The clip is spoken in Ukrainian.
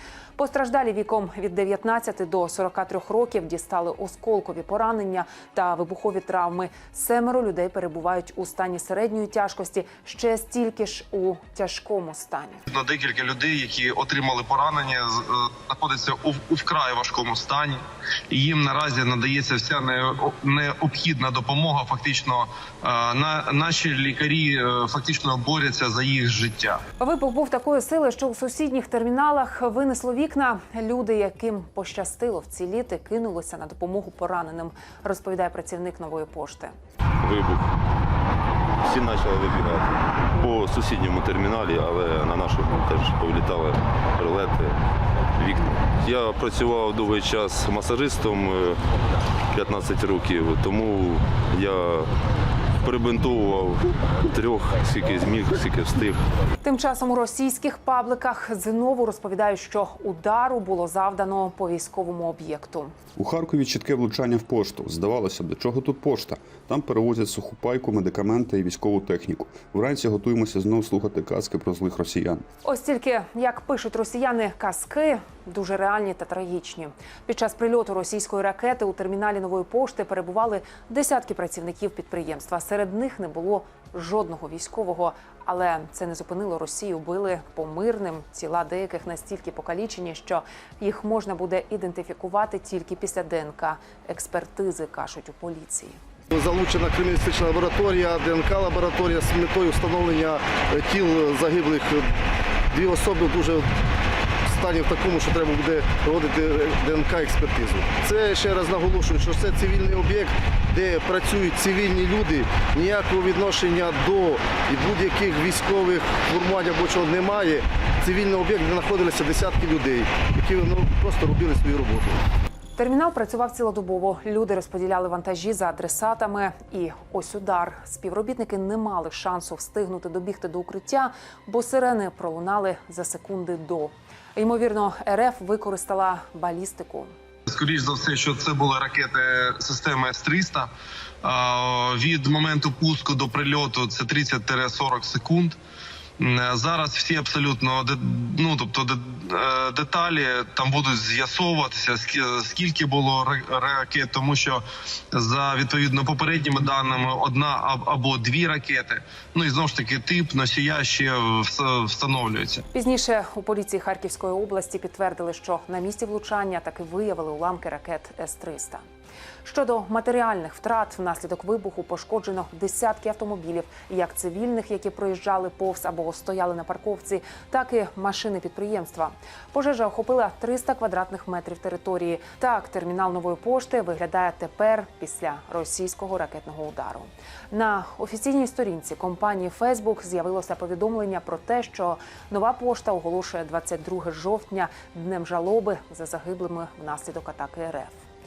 Постраждалі віком від 19 до 43 років дістали осколкові поранення та вибухові травми. Семеро людей перебувають у стані середньої тяжкості, ще стільки ж у тяжкому стані. На декілька людей, які отримали поранення, е, знаходяться у, вкрай важкому стані. Їм наразі надається вся необхідна допомога. Фактично, е, на наші лікарі е, фактично борються за їх життя. Вибух був такої сили, що у сусідніх терміналах винесло вікна. Люди, яким пощастило вціліти, кинулися на допомогу пораненим. Розповідає працівник нової пошти. вибух. Всі почали вибігати по сусідньому терміналі, але на нашу теж повилітали прилети, вікна. Я працював довгий час масажистом е, 15 років, тому я прибинтовував трьох, скільки зміг, скільки встиг. Тим часом у російських пабликах знову розповідають, що удару було завдано по військовому об'єкту. У Харкові чітке влучання в пошту. Здавалося б, до чого тут пошта? Там перевозять суху пайку, медикаменти і військову техніку. Вранці готуємося знову слухати казки про злих росіян. Ось тільки як пишуть росіяни, казки дуже реальні та трагічні. Під час прильоту російської ракети у терміналі нової пошти перебували десятки працівників підприємства. Серед них не було жодного військового, але це не зупинило Росію. Били по мирним. Тіла деяких настільки покалічені, що їх можна буде ідентифікувати тільки після ДНК експертизи, кажуть у поліції. Залучена криміналістична лабораторія, ДНК-лабораторія з метою встановлення тіл загиблих. Дві особи дуже стані в такому, що треба буде проводити ДНК-експертизу. Це ще раз наголошую, що це цивільний об'єкт, де працюють цивільні люди. Ніякого відношення до будь-яких військових формувань або чого немає. Цивільний об'єкт, де знаходилися десятки людей, які ну, просто робили свою роботу. Термінал працював цілодобово. Люди розподіляли вантажі за адресатами. І ось удар. Співробітники не мали шансу встигнути добігти до укриття, бо сирени пролунали за секунди до. Ймовірно, РФ використала балістику. Скоріше за все, що це були ракети системи С-300. Від моменту пуску до прильоту це 30-40 секунд. Зараз всі абсолютно ну, тобто деталі там будуть з'ясовуватися, скі- скільки було ракет, тому що за відповідно попередніми даними одна або дві ракети. Ну і знову ж таки тип носія ще встановлюється. Пізніше у поліції Харківської області підтвердили, що на місці влучання таки виявили уламки ракет С-300. Щодо матеріальних втрат внаслідок вибуху пошкоджено десятки автомобілів, як цивільних, які проїжджали повз або стояли на парковці, так і машини підприємства. Пожежа охопила 300 квадратних метрів території. Так, термінал нової пошти виглядає тепер після російського ракетного удару. На офіційній сторінці компанії Facebook з'явилося повідомлення про те, що нова пошта оголошує 22 жовтня днем жалоби за загиблими внаслідок атаки РФ.